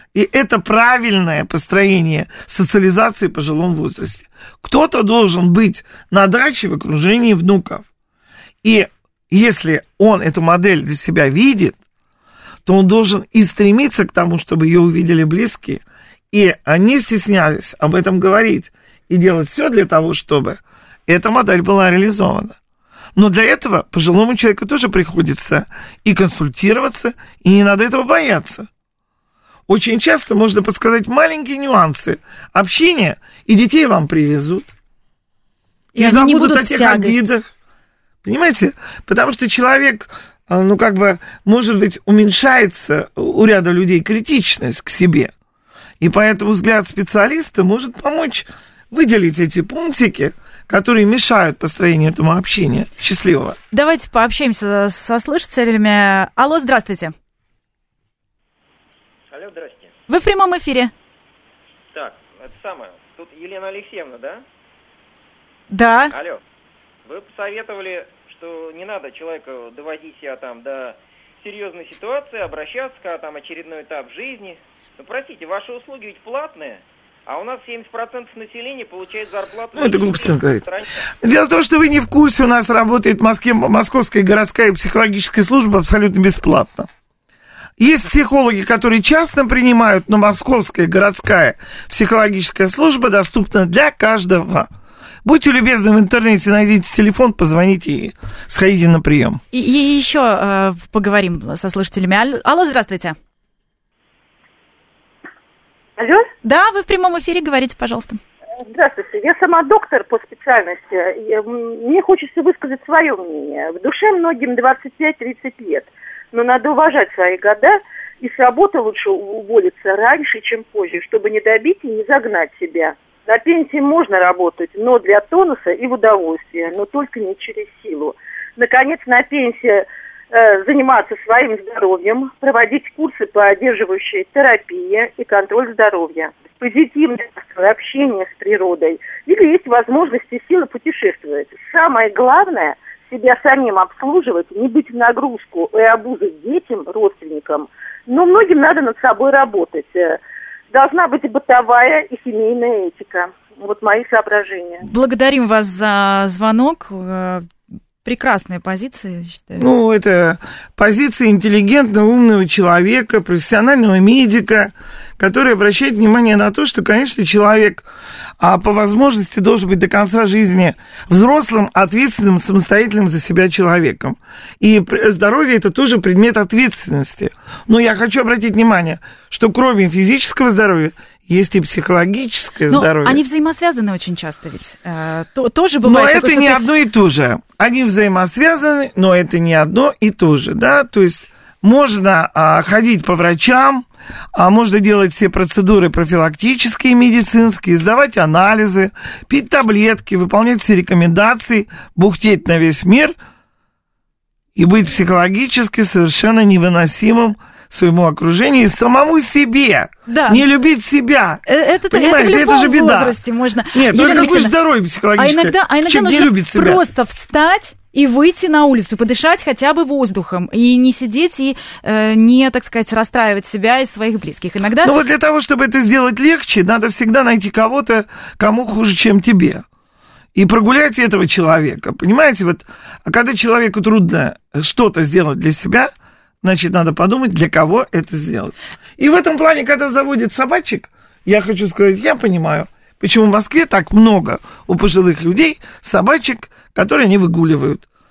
И это правильное построение социализации в пожилом возрасте. Кто-то должен быть на даче в окружении внуков. И если он эту модель для себя видит, то он должен и стремиться к тому, чтобы ее увидели близкие, и они стеснялись об этом говорить и делать все для того, чтобы эта модель была реализована. Но для этого пожилому человеку тоже приходится и консультироваться, и не надо этого бояться. Очень часто можно подсказать маленькие нюансы общения, и детей вам привезут. И не они не забудут будут о тех тягость. обидах. Понимаете? Потому что человек, а, ну, как бы, может быть, уменьшается у ряда людей критичность к себе. И поэтому взгляд специалиста может помочь выделить эти пунктики, которые мешают построению этому общения. Счастливого. Давайте пообщаемся со слушателями. Алло, здравствуйте. Алло, здрасте. Вы в прямом эфире. Так, это самое. Тут Елена Алексеевна, да? Да. Алло. Вы посоветовали, что не надо человека доводить себя там до серьезной ситуации, обращаться, когда там очередной этап жизни. Ну, простите, ваши услуги ведь платные, а у нас 70% населения получает зарплату... Ну, это глупости он говорит. стране. Дело в том, что вы не в курсе, у нас работает в Москве Московская городская психологическая служба абсолютно бесплатно. Есть психологи, которые частно принимают, но Московская городская психологическая служба доступна для каждого. Будьте любезны, в интернете найдите телефон, позвоните и сходите на прием. И, и еще э, поговорим со слушателями. Алло, здравствуйте. Алло? Да, вы в прямом эфире, говорите, пожалуйста. Здравствуйте. Я сама доктор по специальности. М, Мне хочется высказать свое мнение. В душе многим 25-30 лет. Но надо уважать свои года. И с работы лучше уволиться раньше, чем позже, чтобы не добить и не загнать себя. На пенсии можно работать, но для тонуса и в удовольствие, но только не через силу. Наконец, на пенсии э, заниматься своим здоровьем, проводить курсы по одерживающей терапии и контроль здоровья, позитивное общение с природой, или есть возможность и силы путешествовать. Самое главное – себя самим обслуживать, не быть в нагрузку и обузой детям, родственникам. Но многим надо над собой работать. Э, Должна быть бытовая, и семейная этика. Вот мои соображения. Благодарим вас за звонок. Прекрасная позиция, я считаю. Ну, это позиция интеллигентного, умного человека, профессионального медика, который обращает внимание на то, что, конечно, человек а, по возможности должен быть до конца жизни взрослым, ответственным, самостоятельным за себя человеком. И здоровье это тоже предмет ответственности. Но я хочу обратить внимание, что кроме физического здоровья есть и психологическое Но здоровье. они взаимосвязаны очень часто ведь. Э, то- тоже Но бывает это такое, что не ты- одно и то же. Они взаимосвязаны, но это не одно и то же, да. То есть можно а, ходить по врачам, а можно делать все процедуры профилактические, медицинские, сдавать анализы, пить таблетки, выполнять все рекомендации, бухтеть на весь мир и быть психологически совершенно невыносимым своему окружению и самому себе. Да. Не любить себя. Это, это Понимаете, любом это же беда. возрасте можно. Нет, Елена только какое здоровье А психологическое. иногда, а иногда нужно не любит себя. просто встать и выйти на улицу, подышать хотя бы воздухом, и не сидеть и э, не, так сказать, расстраивать себя и своих близких. Иногда Ну вот для того, чтобы это сделать легче, надо всегда найти кого-то, кому хуже, чем тебе. И прогулять этого человека. Понимаете, вот а когда человеку трудно что-то сделать для себя, значит, надо подумать, для кого это сделать. И в этом плане, когда заводят собачек, я хочу сказать, я понимаю, почему в Москве так много у пожилых людей собачек, которые они выгуливают.